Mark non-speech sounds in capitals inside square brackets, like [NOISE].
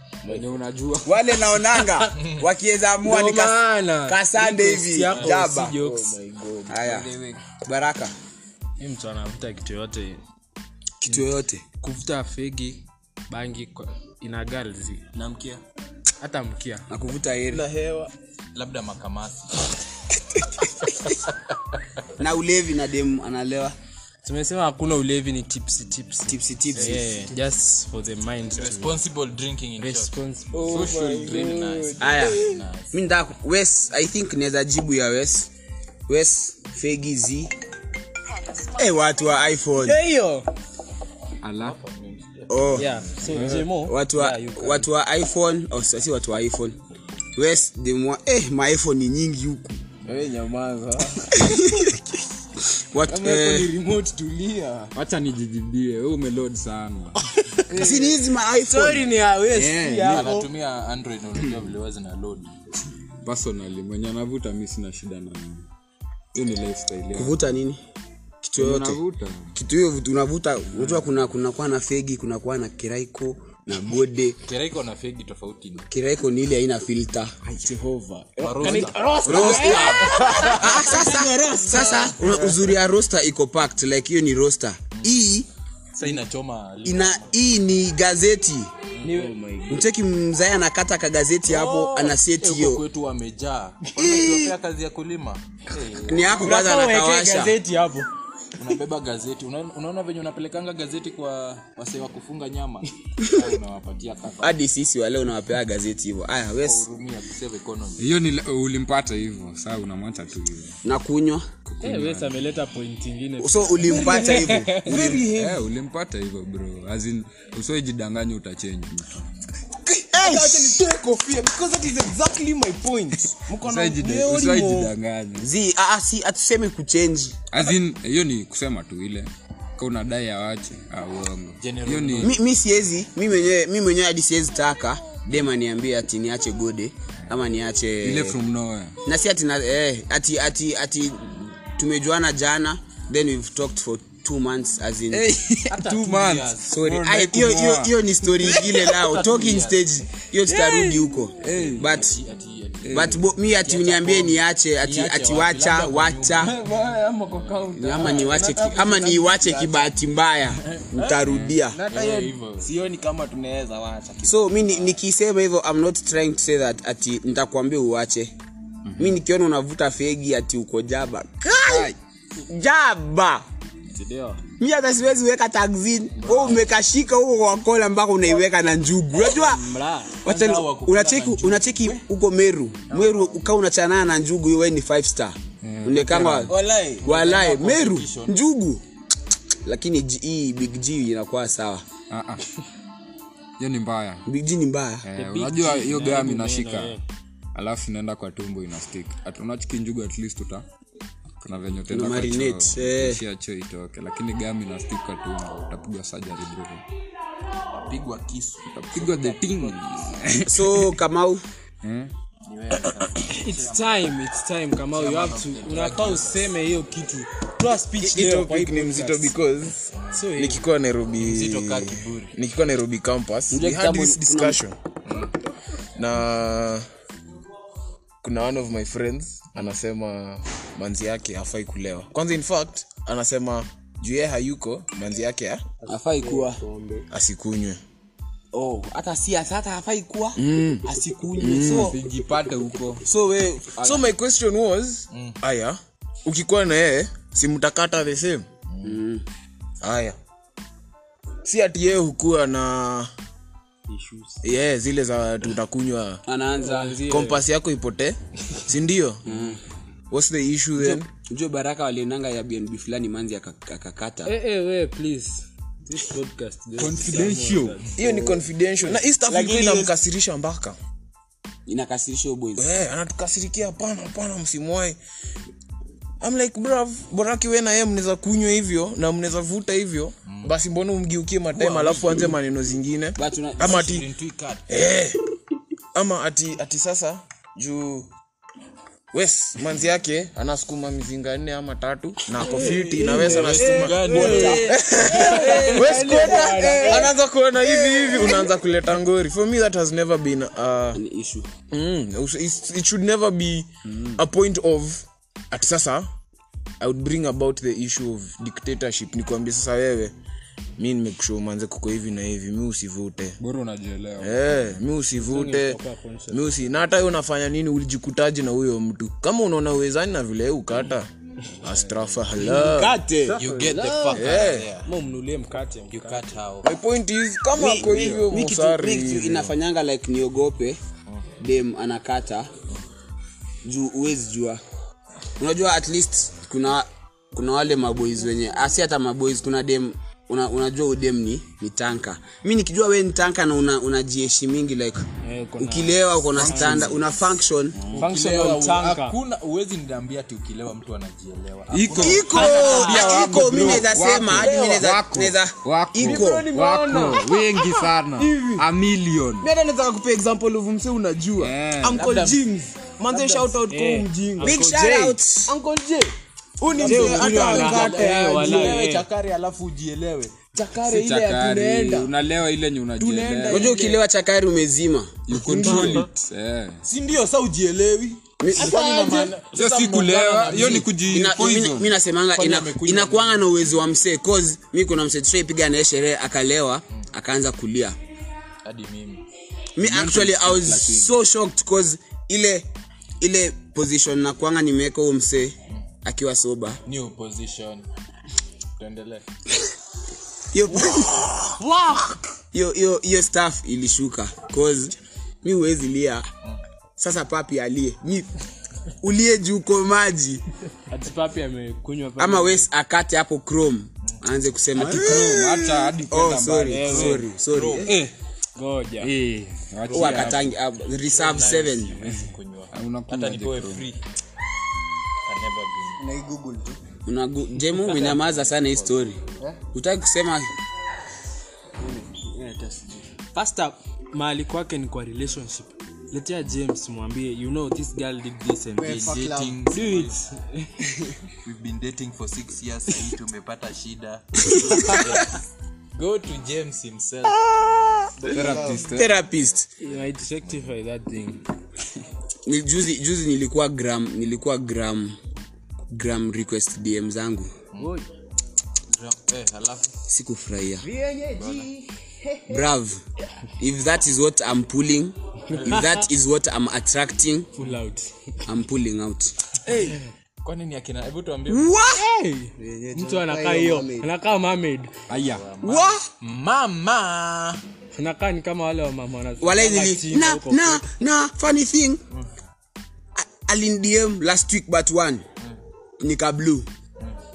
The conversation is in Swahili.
unajua wale [LAUGHS] naonanga wakiweza amua ni kas- kasande hivi jaba haya baraka mtu anavuta kitu yoyote kitu yoyote kuvuta fegi bangi kwa- ina galzi na mkia hata mkia na kuvuta heri labda makamasi na ulevi na dem analewa tumesema hakuna ulevi ni tipsi tipsi tipsi tipsi yeah, just for the mind to responsible drinking in short. response haya mi ndaa wes i think naweza jibu ya wes wes fegi z hey, watu wa iphone oh, yeah so jemo watu wa, watu wa iphone oh, so- si watu wa iphone wes demwa eh, ma iphone ni nyingi huku Wewe nyamaza. [LAUGHS] watu eh, remote tulia. wacha nijijibie wewe umelod sana si ni hizi ma iphone ni awes Eh, anatumia android unajua vile wazi na load personally mwenye anavuta mi sina shida na hiyo ni lifestyle yako. kuvuta nini kitu yoyote Unavuta. kitu hiyo vutu- unavuta unajua kuna kunakuwa na fegi kunakuwa na kiraiko na gode keraiko na fegi tofauti Yaani- ni kiraiko ni ile haina filter Roaster. [LAUGHS] Ah, sasa sasa una- uzuri ya roster iko packed like hiyo ni roster hii sa inachoma li- ina hii ni gazeti Oh mcheki mzae anakata ka gazeti hapo ana seti huko hiyo kwetu wamejaa Wanatupea kazi ya kulima Eh, ni yako kwanza anakawasha gazeti hapo unabeba gazeti Una- unaona venye unapelekanga gazeti kwa wasee wa kufunga nyama Ah, unawapatia kafa hadi sisi wale unawapea gazeti hivyo aya wes hurumia kusave economy hiyo ni ulimpata hivyo saa unamwacha tu hivyo na kunywa Eh, Wes ameleta point ingine so ulimpata [LAUGHS] [LAUGHS] hivyo Eh, ulimpata hivyo bro As in, usiojidanganya utachange usiojidanganya zi ah, si hatusemi kuchenji As in, hiyo ni kusema tu ile ka unadai awache ah, uongo hiyo ni mi, mi siwezi mi mwenyewe mi mwenyewe hadi siwezi taka dem aniambie ati niache gode ama niache ile from nowhere na si ati, na, eh, ati, ati, ati tumejuana jana then we've talked for two months as in two months Sorry. Ay, hiyo- hiyo hiyo ni story ingine [LAUGHS] nao talking stage hiyo tutarudi huko but but bo, mi ati uniambie niache ati, ati wacha wacha ama niwache ki- ama niiwache kibahati mbaya nitarudia sioni kama tunaweza wacha so mi ni- nikisema hivyo i'm not trying to say that ati nitakwambia uache mi nikiona unavuta fegi ati uko jaba Kai! jaba mi hata siwezi weka taxin wewe umekashika huko kwa kola mpaka unaiweka na njugu unajua Wacha ni- unacheki unacheki huko meru meru ukaa unachanana na njugu hiyo wewe ni five star unekangwa Walai. walai meru njugu lakini G- hii big g inakuwa sawa Ah, ah. hiyo ni mbaya big g ni mbaya Eh, unajua hiyo gam inashika alafu inaenda kwa tumbo inastick At- unachikinjugu at least uta kuna venye utaenda Una kwa choo, marinate, eh. ukiishia choo itoke lakini gam inastick kwa tumbo utapiga sajari bro pigwa kisu utapigwa the thing so kamau it's time it's time kama you have to unafaa useme hiyo kitu toa speech leo kwa hii ni mzito podcast. because So, eh, nikiwa nairobi kaa kiburi. nikiwa nairobi campus we had kitabu this discussion na kuna one of my friends anasema manzi yake hafai kulewa kwanza in fact anasema juu yeye hayuko manzi yake ha- afai kuwa asikunywe oh, hata si hata afai kuwa mm. asikunywe so, ijipate huko so we, so my question was aya ukikuwa na yeye simtakata the same haya si ati yeye hukuwa na yeah, zile za tutakunywa anaanza kompas yako ipotee sindio mm. whats the issue then jo baraka waliendanga ya bnb fulani manzi akak- akakata eh, eh, we, please this podcast confidential hiyo ni confidential na hii staff ilikuwa inamkasirisha mpaka inakasirisha boys Eh, anatukasirikia hapana hapana msimwae I'm like brav boraki we na yeye mnaweza kunywa hivyo na mnaweza vuta hivyo basi mbona umgeukie matime alafu anze maneno zingine But una- ama ati eh, ama ati ati sasa juu wes manzi yake anasukuma mizinga nne ama tatu na ako fiti na wes anasukuma [LAUGHS] Wes kuona, eh, anaanza kuona hivi hivi unaanza kuleta ngori for me that has never been uh, ni issue mm, it, it should never be a point of at sasa i would bring about the issue of dictatorship nikuambia sasa wewe mi nimekusha umanze kuko hivi na hivi mi usivute bora unajielewa Eh, mi usivute mi usi na hata we unafanya nini ulijikutaji na huyo mtu kama unaona uwezani na vile ukata astrafahala is mnulie mkate Eh, my point is kama ako hivyo mi kitu musari mi kitu hivyo. inafanyanga like niogope dem anakata juu uwezi jua unajua at least kuna kuna wale maboys wenye asi hata maboys kuna dem una, unajua udem ni ni tanka mi nikijua we ni tanka na una, una jieshi mingi like ukilewa uko na standard una function Mm. hakuna huwezi niambia ati ukilewa mtu anajielewa iko iko ati iko mi naweza sema hadi mi naweza wako naweza wako iko wako wengi sana a million Mimi hata nataka kupea example of mse unajua Eh. Uncle James. Manze shout out kwa huyu mjinga big shout out Huu ni Je, mzee, ukunywa hata la- wakati, eh, eh, wala, ujielewe eh. chakari alafu ujielewe chakare si ile ya chakari tunaenda unalewa ile nye Tunaenda. unajielewa unajua ukilewa chakari umezima You control it, eh. si ndio sa ujielewi Mi- Sasa Ina- aje- hiyo sasa si kulewa mnaungana hiyo na mimi. ni kuji poison. mi nasemanga Kwani ina- amekunywa inakuanga na uwezo wa msee cause mi kuna msee tushaipiga naye sherehe akalewa akaanza kulia hadi mimi mi actually i was so shocked cause ile ile position nakwanga nimeweka huo msee akiwa soba new position tuendelee hiyo hiyo- hiyo- hiyo staff ilishuka cause mi huwezi lia sasa papi alie mi ulie juu kwa maji Ati papi amekunywa papi. ama wes akate hapo chrome aanze kusema Chrome, hata hadi oh, kwenda sorry, mbali. sorry, sorry. Eh, Ngoja. eh, wacha Huwa hapo. akatangi ah, reserve 7 kunywa Unakunywa hata aje nipewe Chrome? free I never been. naigoogle tu Unagu- jemu umenyamaza sana hii story Eh? utaki kusema Pastor, mahali kwake ni kwa relationship letea james mwambie you know this girl did this and Wewe, this. fuck love. Dating, Do it. we've been dating for six years hii tumepata shida [LAUGHS] go to james himself Therapist, eh. therapist You might rectify that thing. Ni- juzi, juzi nilikuwa gram nilikuwa gram gram request dm zangu Oi. eh, alafu sikufurahia brav if that is what i'm pulling if that is what i'm attracting Pull out. i'm pulling out kwani ni akina hebu tuambie Hey! mtu anakaa hiyo anakaa mermaid Aya, Wah! mama anakaa ni kama wale wamama wana- walaizili chini na huko. na na funny thing A- alindm last week but one nika blue